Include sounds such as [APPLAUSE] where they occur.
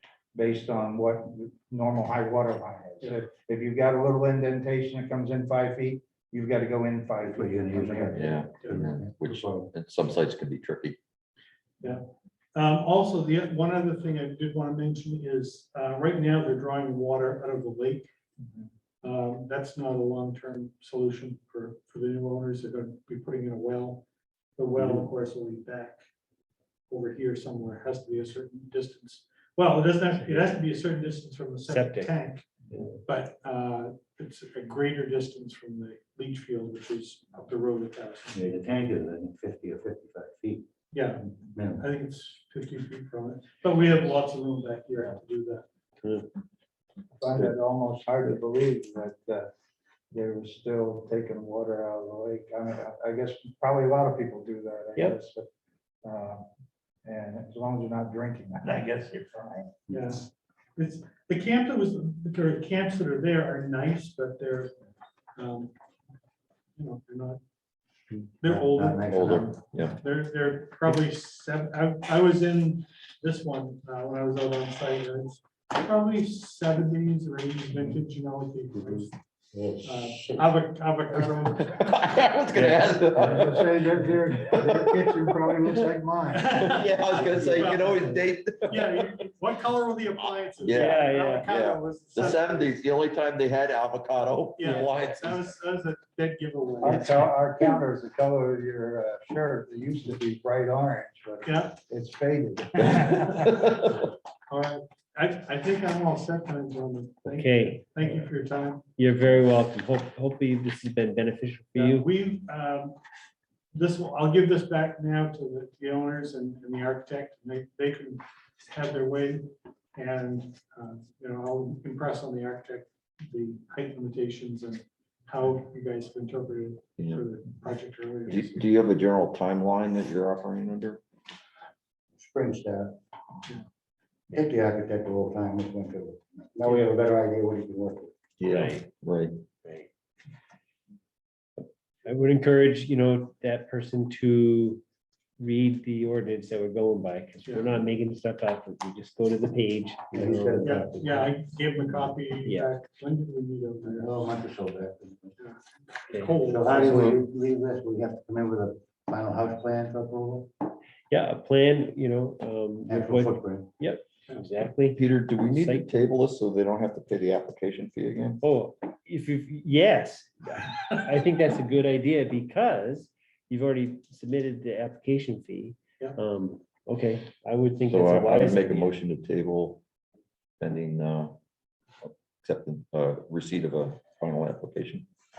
based on what the normal high water line is. If- If you've got a little indentation that comes in five feet, you've got to go in five Put feet. you in from usually. there. Yeah, and then- which So, and some sites can be tricky. Um, also, the, one other thing I did want to mention is, uh, right now they're drawing water out of the lake. Um, that's not a long-term solution for, for the new owners. They're gonna be putting in a well. The well, of course, will be back over here somewhere. It Has to be a certain distance. Well, it doesn't have, it has to be a certain distance from the septic Septic. tank. But, uh, it's a greater distance from the leach field, which is up the road a thousand. yeah, The tank is I think, fifty or fifty-five feet. Yeah, minimum. I think it's fifty feet from it, but we have lots of room back here to do that. I Find it almost hard to believe that uh, they were still taking water out of the lake. I mean, I- I guess probably a lot of people do that, I Yep. guess. but, um, And as long as you're not drinking, I guess you're fine. Yes. It's, the camp that was, the camps that are there are nice, but they're, um, you know, they're not, they're Not older, nice Older, enough. yeah. they're, they're probably seven, I, I was in this one, uh, when I was out on site, and it's probably seventies or eighties vintage, you know, with the, uh, avo- [LAUGHS] avocado. [LAUGHS] I was gonna ask. I was gonna say, their- their- their Kitchen probably looks like mine. [LAUGHS] Yeah, I was gonna say, you can always date Yeah, you- what color were the appliances? Yeah. Yeah, yeah, Avocado was the seventies, the only time they had avocado [LAUGHS] Yeah. That appliances. was, that was a dead giveaway. Our co- our counter is the color of your uh, shirt. It used to be bright orange, but Yeah, it's [LAUGHS] faded. all right. I, I think I'm all set, then, gentlemen. Thank- Okay, Thank you for your time. you're very welcome. Hope, hopefully this has been beneficial for Uh, you. We've, um, this, will- I'll give this back now to the- the owners and and the architect. and They, they can have their way. And, uh, you know, I'll impress on the architect, the height limitations and how you guys have interpreted for Yeah. the project earlier. Do do you have a general timeline that you're operating under? Spring staff. Take the architect a little time, look into it. Now we have a better idea what you can work with. Right. Right, I would encourage, you know, that person to read the ordinance that we're going by, because we're not making stuff up. We just go to the page. you Yeah, he said it. Yeah, yeah, I gave him a copy. Yeah. back. When did we meet over there? Oh, a month or so back. Okay. Cold. So how do we leave this? We have to come in with a final house plan for approval, Yeah, a plan, you know, um, with actual what, footprint. exactly. Peter, do we need to Site- table this so they don't have to pay the application fee again? Oh, if you, yes, I think that's a good idea because you've already submitted the application fee. Yeah. Um, okay, I would think So that's a I I would wise. make a idea. motion to table pending uh acceptance, uh receipt of a final application.